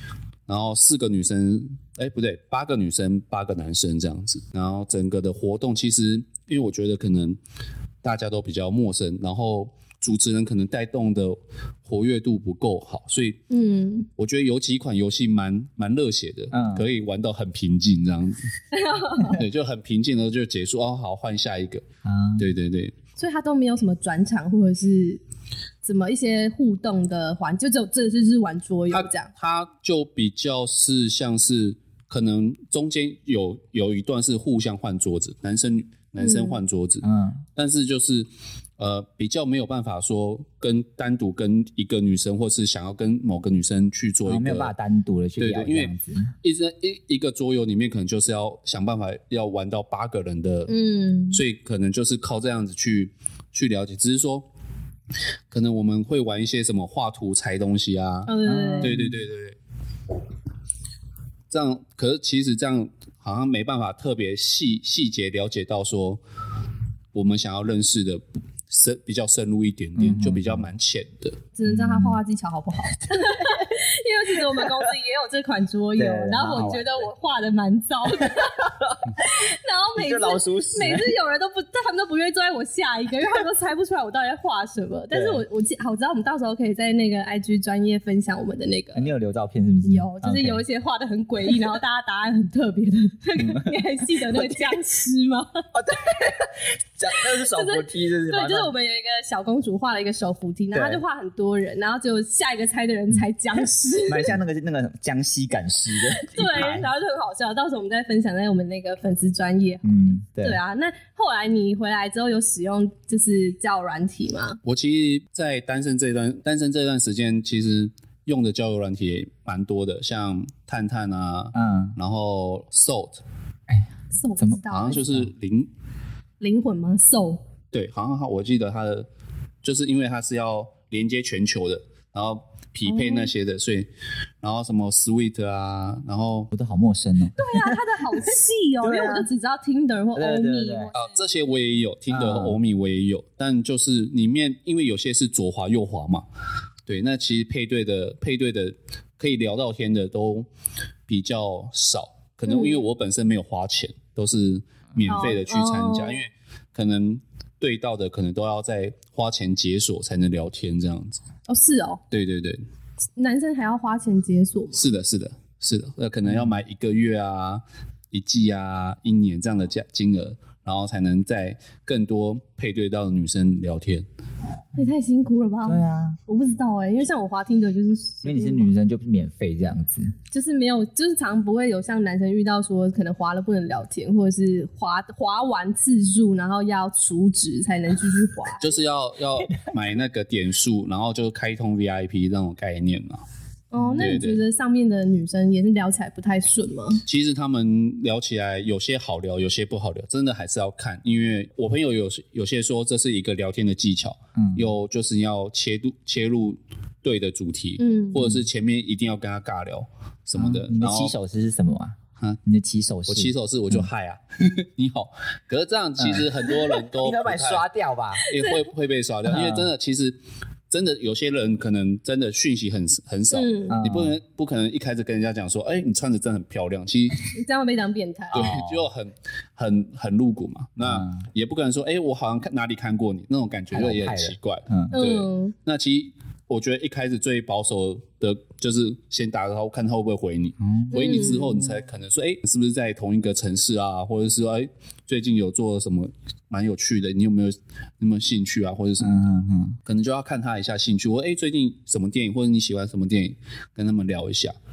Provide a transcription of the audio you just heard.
然后四个女生，哎，不对，八个女生，八个男生这样子。然后整个的活动其实，因为我觉得可能大家都比较陌生，然后主持人可能带动的活跃度不够好，所以嗯，我觉得有几款游戏蛮蛮热血的，嗯可以玩到很平静这 样子，对，就很平静的就结束。哦，好，换下一个。啊，对对对，所以他都没有什么转场或者是怎么一些互动的环，就只有这就是玩桌游他这样。他就比较是像是可能中间有有一段是互相换桌子，男生女男生换桌子，嗯但是就是呃比较没有办法说跟单独跟一个女生，或是想要跟某个女生去做一然个哦后没有办法单独的去对聊对，这因样为子，一直一一个桌游里面可能就是要想办法要玩到八个人的，嗯，所以可能就是靠这样子去去了解，只是说可能我们会玩一些什么画图裁东西啊，嗯，对对对对对，这样可是其实这样好像没办法特别细细节了解到说我们想要认识的深比较深入一点点，嗯嗯就比较蛮浅的。只能知道他画画技巧好不好。因为其实我们公司也有这款桌游，对然后我觉得我画的蛮糟的， 然后每就次老鼠屎，每次有人都不，他们都不愿意坐在我下一个，因为他们都猜不出来我到底在画什么。但是我我记好，我知道我们到时候可以在那个 IG 专业分享我们的那个啊你有留照片是不是？有，就是 OK 有一些画的很诡异，然后大家答案很特别 的。嗯那个你还记得那个僵尸吗？讲那是手扶梯， 就是对，就是我们有一个小公主画了一个手扶梯，然后她对嗯就画很多人，然后只有下一个猜的人猜僵尸。 蛮像那个那个江西赶尸的，对，然后就很好笑。到时候我们再分享在我们那个粉丝专业。嗯，对对啊，那后来你回来之后有使用就是叫软体吗？我其实，在单身这段单身这段时间，其实用的交友软体也蛮多的，像探探啊，嗯，然后 Salt，瘦怎么不知道好像哦就是零灵魂吗？瘦对，好像好，我记得它的就是因为它是要连接全球的，然后匹配哦那些的，所以然后什么 Sweet 啊，然后我都好陌生哦。对啊，它的好细哦，因 对啊为我就只知道 Tinder 或对欧对哦米对啊、这些我也有，听的和欧米我也有，但就是里面因为有些是左滑右滑嘛，对，那其实配对的配对的可以聊到天的都比较少，可能嗯因为我本身没有花钱，都是免费的去参加，哦因为可能对到的可能都要再花钱解锁才能聊天这样子。哦是哦，对对对，男生还要花钱解锁吗？是的，是的，是的，那可能要买一个月啊、一季啊、一年这样的价金额，然后才能在更多配对到的女生聊天。也太辛苦了吧？对啊，我不知道哎、因为像我滑听的就是因随为便你滑，是女生就免费这样子，就是没有，就是常不会有像男生遇到说可能滑了不能聊天，或者是滑滑完次数，然后要储值才能继续滑。就是要要买那个点数，然后就开通 VIP 那种概念嘛。 哦，那你对对觉得上面的女生也是聊起来不太顺吗？其实他们聊起来有些好聊，有些不好聊，真的还是要看。因为我朋友有些有些说这是一个聊天的技巧，嗯，有就是要切入切入对的主题，嗯或者是前面一定要跟他尬聊什么的。啊你的然后起手式是什么啊？啊，你的起手式，我起手是我就嗯嗨啊， 你好。可是这样其实很多人都 应该把你不太刷掉吧？嗯也会会被刷掉，因为真的其实真的有些人可能真的讯息很很少。嗯，嗯你不能不可能一开始跟人家讲说，哎、你穿的真的很漂亮，其实。你这样会被当变态对就很很很露骨嘛。那哦嗯也不可能说，哎、我好像看哪里看过你，那种感觉太就老也派很了奇怪。嗯对嗯，那其实我觉得一开始最保守的就是先打个招呼，看他会不会回你。嗯回你之后，你才可能说，哎、是不是在同一个城市啊？或者是说，哎、最近有做什么蛮有趣的？你有没有有没有兴趣啊？或者什么？嗯嗯可能就要看他一下兴趣，或哎、最近什么电影，或者你喜欢什么电影，跟他们聊一下。